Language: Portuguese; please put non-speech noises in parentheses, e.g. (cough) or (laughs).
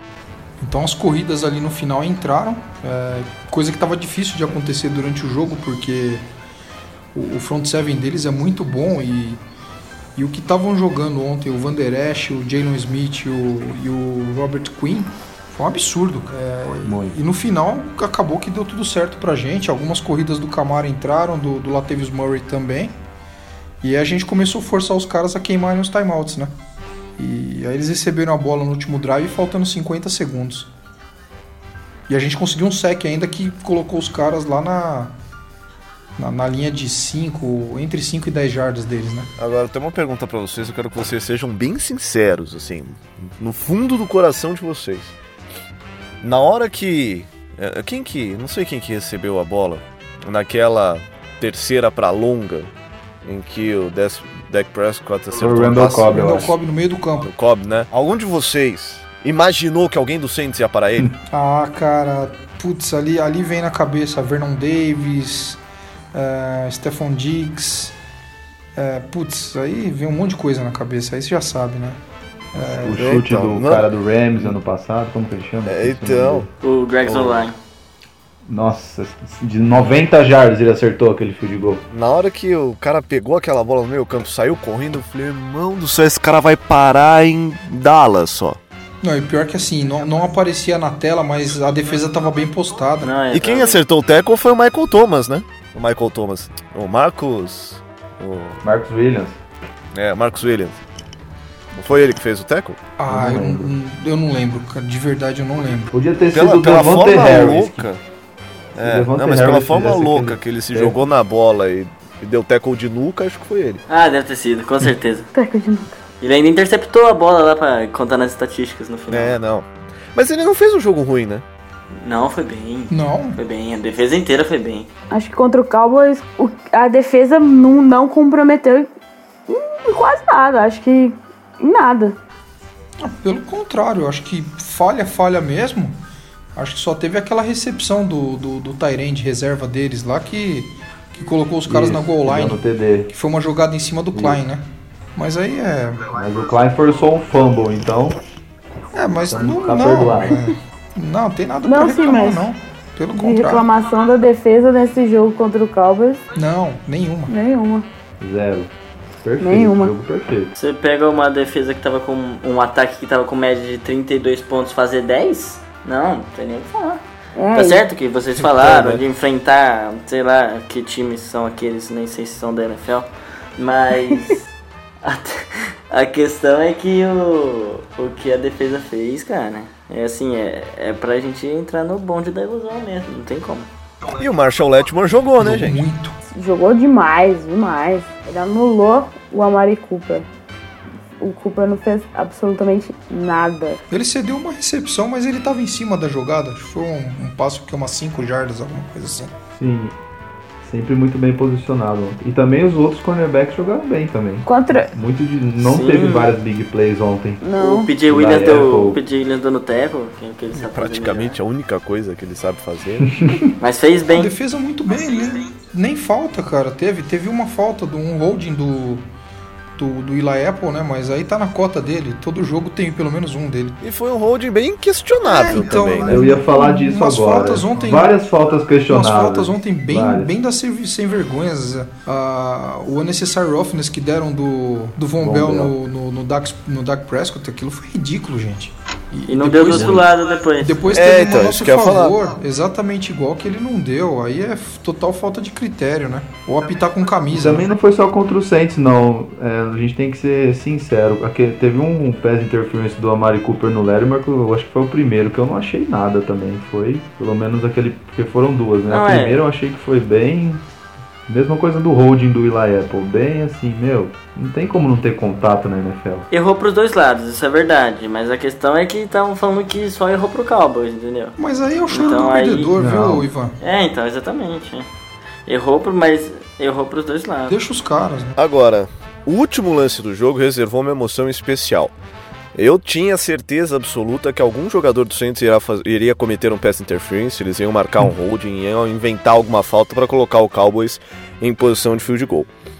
Então as corridas ali no final entraram, é, coisa que estava difícil de acontecer durante o jogo, porque o, o front seven deles é muito bom e, e o que estavam jogando ontem, o Van Der Esch, o Jalen Smith e o, e o Robert Quinn, foi um absurdo. É, Muito. e no final acabou que deu tudo certo pra gente. Algumas corridas do Camaro entraram, do, do Latavius Murray também. E aí a gente começou a forçar os caras a queimarem os timeouts, né? E aí eles receberam a bola no último drive faltando 50 segundos. E a gente conseguiu um sec ainda que colocou os caras lá na, na, na linha de 5, entre 5 e 10 jardas deles, né? Agora, eu tenho uma pergunta pra vocês, eu quero que vocês sejam bem sinceros, assim, no fundo do coração de vocês. Na hora que. é, Quem que. Não sei quem que recebeu a bola. Naquela terceira pra longa, em que o Des- Dak Prescott acertou o Randall Cobb, eu Randall acho. Cobb no meio do campo. do Cobb, né? Algum de vocês imaginou que alguém do Saints ia parar ele? (laughs) Ah, cara, putz, ali, ali vem na cabeça Vernon Davis, é, Stephon Diggs. É, putz, aí vem um monte de coisa na cabeça, aí você já sabe, né? O chute Então, do não- cara do Rams ano passado, como que ele chama? É, o então. O Greg Zoline. Nossa, de 90 jardas ele acertou aquele field goal. Na hora que o cara pegou aquela bola no meio campo, saiu correndo, eu falei, irmão do céu, esse cara vai parar em Dallas só. Não, e pior que assim, não, não aparecia na tela, mas a defesa tava bem postada. Não, é, E quem acertou o tackle foi o Michael Thomas, né? O Michael Thomas. O Marcos. O, Marcus Williams. é, Marcos Williams. Não foi ele que fez o tackle? Ah, Eu eu não não, eu não lembro, cara, de verdade eu não lembro. Podia ter Pela, sido o pela forma Harris. louca. É, não, mas pela forma fizesse louca aquele que ele se tackle. jogou na bola e, e deu tackle de nuca, acho que foi ele. Ah, deve ter sido, com certeza. (laughs) Tackle de nuca. Ele ainda interceptou a bola lá pra contar nas estatísticas no final. É, não. Mas ele não fez um jogo ruim, né? Não, foi bem. Não, Foi bem, a defesa inteira foi bem. Acho que contra o Cowboys o- a defesa não, não comprometeu em, em quase nada. Acho que em nada. ah, pelo contrário, eu acho que falha, falha mesmo. Acho que só teve aquela recepção do, do, do Tyrande reserva deles lá que, que colocou os caras na Isso, goal No line, TD. que foi uma jogada em cima do Klein, né? Mas aí é. Mas o Klein forçou um fumble, então. É, mas Então, não. Não, é, não tem nada Não, pra sim, reclamar, mas- não. Pelo De contrário. reclamação da defesa nesse jogo contra o Cowboys, Não, nenhuma. nenhuma. Zero. Perfeito. Nenhuma. Jogo perfeito. Você pega uma defesa que tava com um ataque que tava com média de 32 pontos fazer 10? Não, não tem nem o que falar. É, Tá certo que vocês falaram né? de enfrentar, sei lá, que times são aqueles, nem sei se são da NFL, mas (laughs) a, a questão é que o, o que a defesa fez, cara, é assim, é, é pra gente entrar no bonde da ilusão mesmo, não tem como. E o Marshall Letmore jogou, né, gente? Muito. Jogou demais, demais. Ele anulou o Amari Cooper. O Cooper não fez absolutamente nada. Ele cedeu uma recepção, mas ele tava em cima da jogada. Acho que foi um, um passo que é umas 5 jardas, alguma coisa assim. Sim. Sempre muito bem posicionado. E também os outros cornerbacks jogaram bem também. Contra. Muito de. Não Sim. teve várias big plays ontem. Não. O PJ Williams deu, o. PJ Williams deu no teco, que é ele sabe fazer Praticamente a única coisa que ele sabe fazer. (laughs) Mas fez A bem. defesa muito bem, nem, nem falta, cara. Teve, teve uma falta de um holding do, do, do Eli Apple, né? Mas aí tá na cota dele. Todo jogo tem pelo menos um dele. e foi um holding bem questionável É, então, também, né? Eu ia falar disso Umas agora. faltas ontem- Várias faltas Umas questionáveis. faltas ontem bem, Várias. bem das sem, sem vergonhas. Ah, o unnecessary roughness que deram do, do Von, Von Bell Bell. no, no, no, Dak, no Dak Prescott, aquilo foi ridículo, gente. E não deu do depois- outro lado depois. Depois É, teve então, um isso nosso favor, exatamente igual que ele não deu. Aí é total falta de critério, né? Ou apitar com camisa. Também né? não foi só contra o Saints, não. É, a gente tem que ser sincero. Aqui, teve um pass interference do Amari Cooper no Larimer, que eu acho que foi o primeiro, que eu não achei nada também. Foi, pelo menos aquele. Porque foram duas, né? Não, a é. primeira eu achei que foi bem. Mesma coisa do holding do Eli Apple. Bem assim, meu. Não tem como não ter contato na NFL. Errou pros dois lados, isso é verdade. Mas a questão é que estavam falando que só errou pro Cowboys, entendeu? Mas aí é o choro Então, do aí- perdedor, Não. viu, Ivan? É, então, exatamente. Errou pro, mas errou pros dois lados. Deixa os caras, né? Agora, o último lance do jogo reservou uma emoção especial. Eu tinha certeza absoluta que algum jogador do Saints iria, faz- iria cometer um pass interference, eles iam marcar um holding, iam inventar alguma falta para colocar o Cowboys em posição de field goal.